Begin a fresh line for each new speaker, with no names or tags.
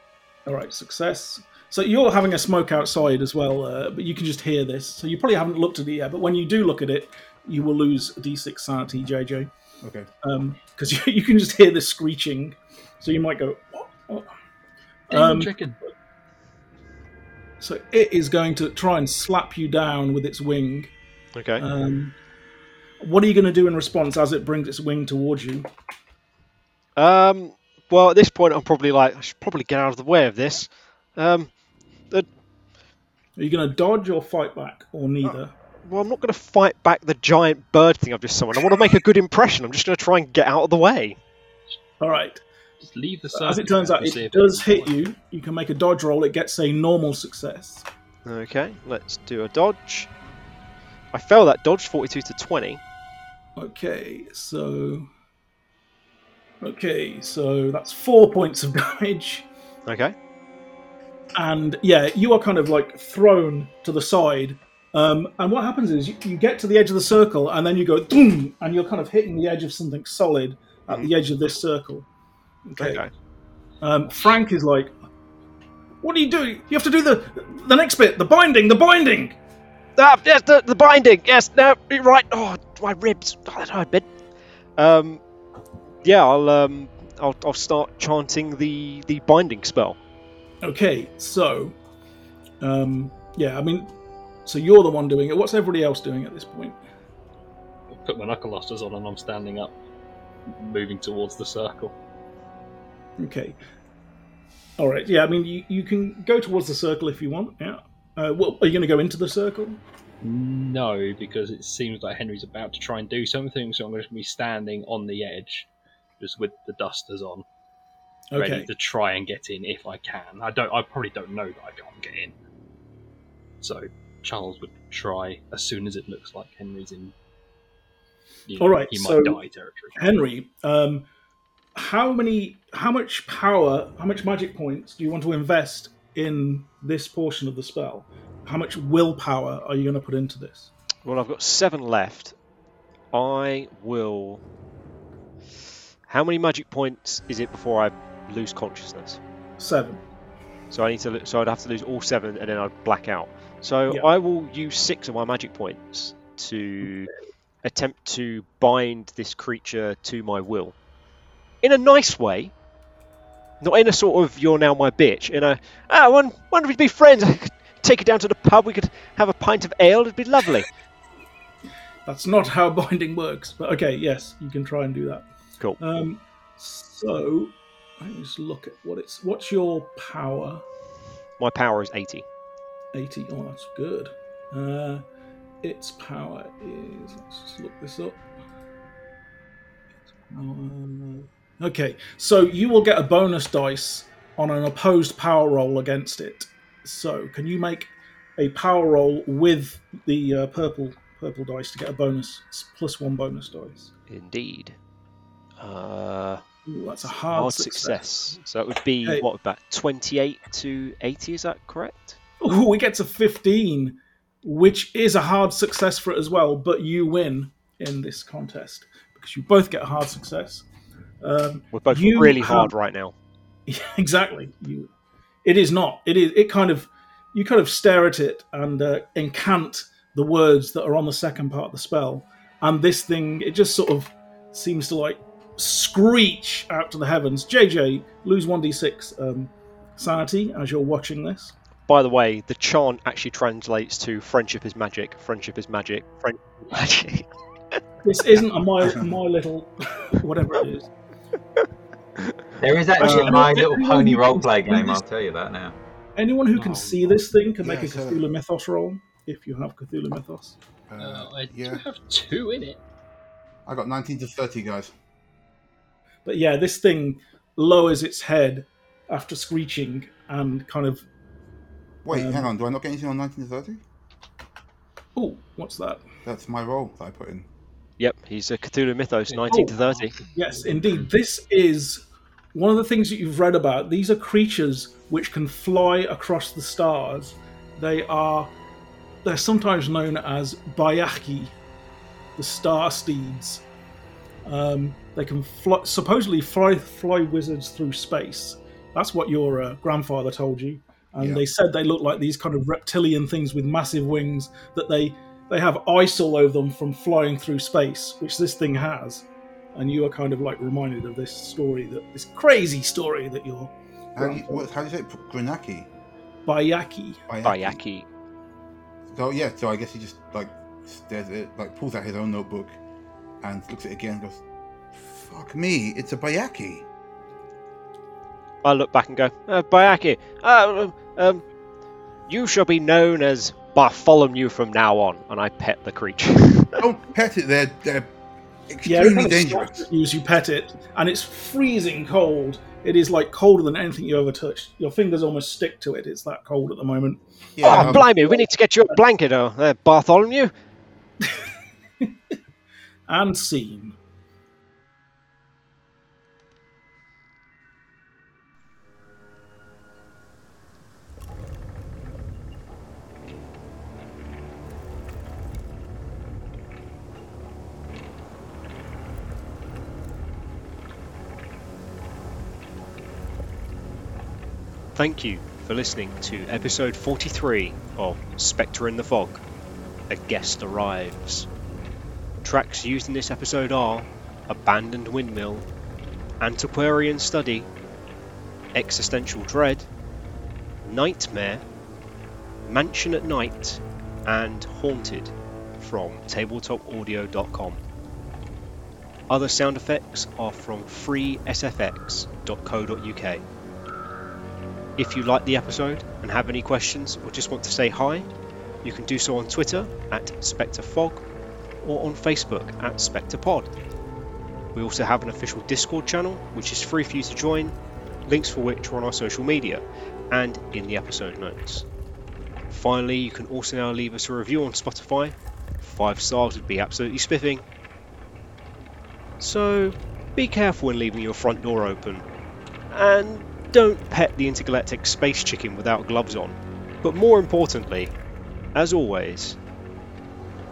all right, success. So you're having a smoke outside as well, uh, but you can just hear this. So you probably haven't looked at it yet, but when you do look at it, you will lose a d6 sanity, JJ,
Okay.
because you, you can just hear this screeching. So you might go. "What? What?" Um,
chicken.
so it is going to try and slap you down with its wing.
Okay.
Um, what are you going to do in response as it brings its wing towards you?
Um, well, at this point, I'm probably like, I should probably get out of the way of this. Um,
Are you going to dodge or fight back or neither?
well, I'm not going to fight back the giant bird thing I've just summoned. I want to make a good impression. I'm just going to try and get out of the way.
All right.
Just leave the
As
circle
it turns out,
and Oh. see
it
if
does
can
hit you. You can make a dodge roll. It gets a normal success.
Okay, let's do a dodge. I fail that dodge, 42 to 20.
Okay, so. Okay, so that's four points of damage.
Okay.
And yeah, you are kind of like thrown to the side. Um, and what happens is you, you get to the edge of the circle, and then you go, boom, and you're kind of hitting the edge of something solid
Hmm.
at the edge of this circle.
Okay.
Um, Frank is like, "What are you doing? You have to do the the next bit, the binding, the binding."
Ah, yes, the, the binding. Yes, no, you're right. Oh, my ribs. Oh, that hurt a bit. Um, yeah, I'll um, I'll, I'll start chanting the the binding spell.
Okay, so, um, yeah, I mean, so you're the one doing it. What's everybody else doing at this point?
Put my knuckle lusters on, and I'm standing up, moving towards the circle.
Okay, all right, yeah, I mean, you, you can go towards the circle if you want. Yeah, uh, what, are you going to go into the circle?
No, because it seems like Henry's about to try and do something, so I'm going to be standing on the edge, just with the dusters on,
Okay,
ready to try and get in if I can. I don't. I probably don't know that I can't get in. So Charles would try as soon as it looks like Henry's in. You
All right,
he might
so-
die territory.
Henry, um, how many, how much power, how much magic points do you want to invest in this portion of the spell? How much willpower are you going to put into this?
Well, I've got seven left. I will. How many magic points is it before I lose consciousness?
Seven.
So I need to. lo- So I'd have to lose all seven, and then I'd black out. So
Yeah.
I will use six of my magic points to attempt to bind this creature to my will, in a nice way. Not in a sort of "you're now my bitch." In a "ah, one wonder if we'd be friends." I could take it down to the pub. We could have a pint of ale. It'd be lovely.
That's not how binding works, but okay, yes, you can try and do that.
Cool.
Um, so, let me just look at what it's. What's your power?
My power is eighty.
80. Oh, that's good. Uh, its power is. Let's just look this up. Um, okay, so you will get a bonus dice on an opposed power roll against it. So, can you make a power roll with the uh, purple purple dice to get a bonus plus one bonus dice?
Indeed. Uh,
Ooh, that's a
hard,
hard,
success. So that would be
Okay.
what about twenty-eight to eighty? Is that correct?
Ooh, we get to 15, which is a hard success for it as well, but you win in this contest because you both get a hard success. Um,
We're both
You
really
have-
hard right now.
exactly. You, it is not. It is. It kind of. you kind of stare at it and uh, incant the words that are on the second part of the spell, and this thing it just sort of seems to like screech out to the heavens. JJ, lose one d six um, sanity as you're watching this.
By the way, the chant actually translates to "friendship is magic, friendship is magic, friendship is magic."
This isn't a my my little whatever it is.
There is actually
Actually,
a My
no,
Little
everyone
Pony
who can
roleplay
do
game.
this-
I'll tell you that now.
Anyone who can
Oh.
see this thing can make
Yeah,
a
so-
Cthulhu Mythos roll if you have Cthulhu Mythos.
Uh,
Uh, I do
yeah,
have two in it.
I got 19 to 30, guys.
But yeah, this thing lowers its head after screeching and kind of
Wait,
Um,
hang on. Do I not get anything on 19 to 30?
oh, what's that?
That's my roll that I put in.
Yep, he's a Cthulhu Mythos, 19 to 30.
Yes, indeed. This is one of the things that you've read about. These are creatures which can fly across the stars. They are they're sometimes known as Bayaki, the star steeds. Um, they can fly, supposedly fly fly wizards through space. That's what your uh, grandfather told you. And
Yeah.
they said they look like these kind of reptilian things with massive wings that they they have ice all over them from flying through space, which this thing has and you are kind of like reminded of this story that this crazy story that you're
How do you, what, how do you say it? Granaki?
Bayaki.
Bayaki.
So yeah, so I guess he just like stares at it, like pulls out his own notebook and looks at it again and goes, "Fuck me, it's a bayaki."
I look back and go, uh, Bayaki, uh, um, you shall be known as Bartholomew from now on. And I pet the creature.
Don't pet it; they're they're
Yeah, it
extremely
kind of
dangerous.
slaps you as you pet it, and it's freezing cold. It is like colder than anything you ever touched. Your fingers almost stick to it. It's that cold at the moment.
Yeah,
oh,
um,
blimey, we need to get you a blanket, oh, uh, Bartholomew.
And scene.
Thank you for listening to episode 43 of Spectre in the Fog A Guest Arrives. Tracks used in this episode are Abandoned Windmill, Antiquarian Study, Existential Dread, Nightmare, Mansion at Night, and Haunted from tabletopaudio.com. Other sound effects are from freesfx.co.uk. If you like the episode and have any questions or just want to say hi, you can do so on Twitter at SpectreFog or on Facebook at SpectrePod. We also have an official Discord channel which is free for you to join, links for which are on our social media and in the episode notes. Finally, you can also now leave us a review on Spotify. Five stars would be absolutely spiffing. So, be careful when leaving your front door open. And don't pet the intergalactic space chicken without gloves on. But more importantly, as always,